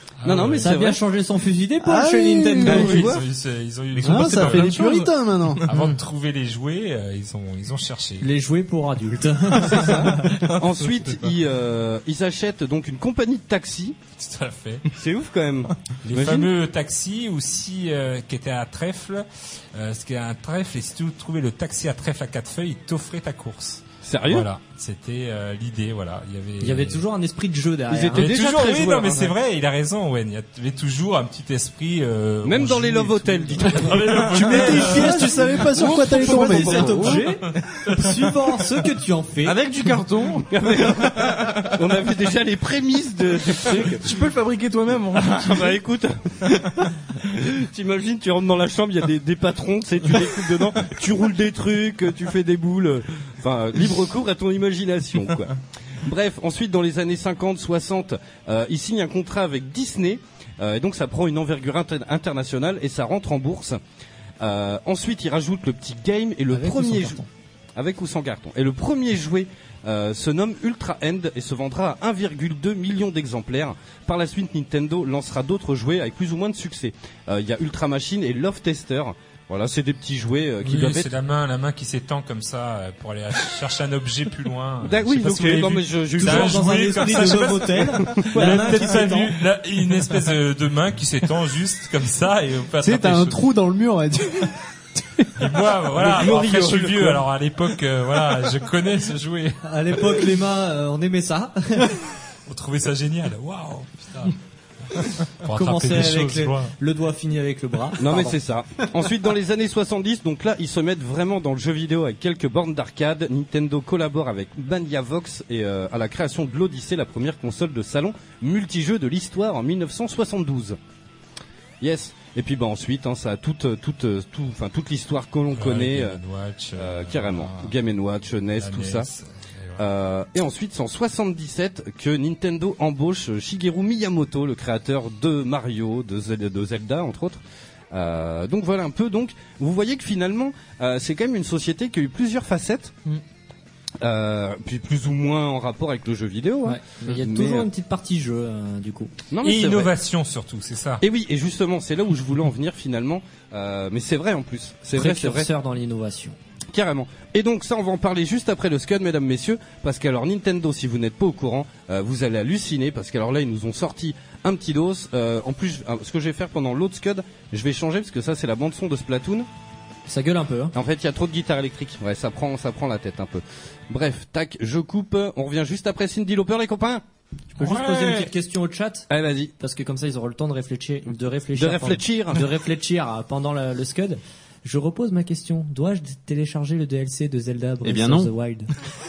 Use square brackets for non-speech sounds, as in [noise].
Ah non non ouais. mais Ça c'est a bien vrai. changé son fusil d'épaule Ah chez oui, oui, Nintendo. Ah tu oui, ils vois. ont eu ce- ils ont eu- Hein, passés ça par fait plein les de choses. puritains maintenant. [laughs] Avant de trouver les jouets, euh, ils ont ils ont cherché. [laughs] Les jouets pour adultes. Ensuite, ils, euh, ils achètent donc une compagnie de taxi. Tout à fait. C'est ouf quand même. Les Imagine. fameux taxis aussi euh, qui étaient à trèfle. Euh, ce qui est un trèfle, et si tu trouvais le taxi à trèfle à quatre feuilles, il t'offrait ta course. Sérieux Voilà, c'était euh, l'idée. Voilà, il y avait. Il y avait toujours un esprit de jeu derrière. Ils Il y étaient- hein. avait déjà toujours, très oui, joueur, non, mais hein. c'est vrai, il a raison, Owen. Il y avait toujours un petit esprit. euh, Même on dans joue les et Love tout. Hotel, dis-donc. Dans les Love Tu Hotel, mettais une euh, pièce, tu savais pas sur quoi t'allais tomber. cet objet, suivant ce que tu en fais, Avec du carton, On avait déjà les prémices de, du truc. tu peux le fabriquer toi-même. hein. Ah bah écoute, [laughs] t'imagines, tu rentres dans la chambre, il y a des, des patrons, tu sais, tu découpes dedans, tu roules des trucs, tu fais des boules. Enfin, euh, libre cours à ton imagination, quoi. Bref, ensuite, dans les années 50, 60, euh, il signe un contrat avec Disney, euh, et donc ça prend une envergure inter- internationale et ça rentre en bourse. Euh, ensuite, il rajoute le petit game et le Avec ou sans premier jeu. carton Avec ou sans carton. Et le premier jouet euh, se nomme Ultra End et se vendra à 1,2 million d'exemplaires. Par la suite, Nintendo lancera d'autres jouets avec plus ou moins de succès. Euh, Il y a Ultra Machine et Love Tester. Voilà, c'est des petits jouets euh, qui Oui, doivent c'est être. la main, la main qui s'étend comme ça euh, pour aller chercher un objet plus loin. [laughs] D'ac- oui, Je sais donc euh, pas si vous l'avez non, vu. mais je- j'ai eu Ça ça. a toujours dans un joué comme esprit ça, je sais de pas Love Hotel. On la a main qui peut-être pas s'étend. vu là, une espèce de, de main qui s'étend juste comme ça et on peut Tu sais, attraper t'as les un choses. trou dans le mur. et tu- Et [laughs] moi, voilà, Le après, je Glorio, suis le vieux, con. alors à l'époque, euh, voilà, je connais ce jouet. À l'époque, les mains, euh, on aimait ça. On trouvait ça génial. Waouh, putain. [laughs] Pour attraper [laughs] Commencer des avec choses, les- je vois. le doigt fini avec le bras. Non mais Pardon. c'est ça. Ensuite dans les années 70, donc là ils se mettent vraiment dans le jeu vidéo avec quelques bornes d'arcade. Nintendo collabore avec Magnavox et euh, à la création de l'Odyssée, la première console de salon multijeu de l'histoire en 1972. Yes. Et puis bah ensuite hein, ça a toute euh, toute euh, tout enfin toute l'histoire que l'on Ouais, connaît euh, Game Watch, euh, euh, carrément. voilà. Game Watch, euh, NES, La E tout NES, ça. et voilà. Euh, et ensuite, c'est en 77 que Nintendo embauche Shigeru Miyamoto, le créateur de Mario, de, Zel- de Zelda, entre autres. Euh, donc voilà un peu. Donc, vous voyez que finalement, euh, c'est quand même une société qui a eu plusieurs facettes, Mm. Euh, puis plus ou moins en rapport avec le jeu vidéo. hein. Ouais. Mais Il y a Mais, toujours euh, une petite partie jeu, euh, du coup. Non, mais Et c'est vrai. innovation surtout, c'est ça. Et oui, et justement, c'est là où je voulais en venir finalement. Euh, mais c'est vrai en plus. C'est vrai, c'est vrai. Précurseur dans l'innovation. Carrément. Et donc ça, on va en parler juste après le Scud, mesdames, messieurs, parce qu'alors Nintendo, si vous n'êtes pas au courant, euh, vous allez halluciner, parce qu'alors là, ils nous ont sorti un petit dos. Euh, en plus, euh, ce que je vais faire pendant l'autre Scud, je vais changer, parce que ça, c'est la bande son de Splatoon. Ça gueule un peu, hein. En fait, il y a trop de guitare électrique. Ouais, ça prend, ça prend la tête un peu. Bref, tac, je coupe. On revient juste après Cindy Lauper, les copains. Je peux juste Ouais. poser une petite question au chat, Allez, vas-y. parce que comme ça, ils auront le temps de réfléchir, de De réfléchir. réfléchir. pendant- de réfléchir pendant le, le Scud. Je repose ma question. Dois-je télécharger le DLC de Zelda Breath Eh bien of non. the Wild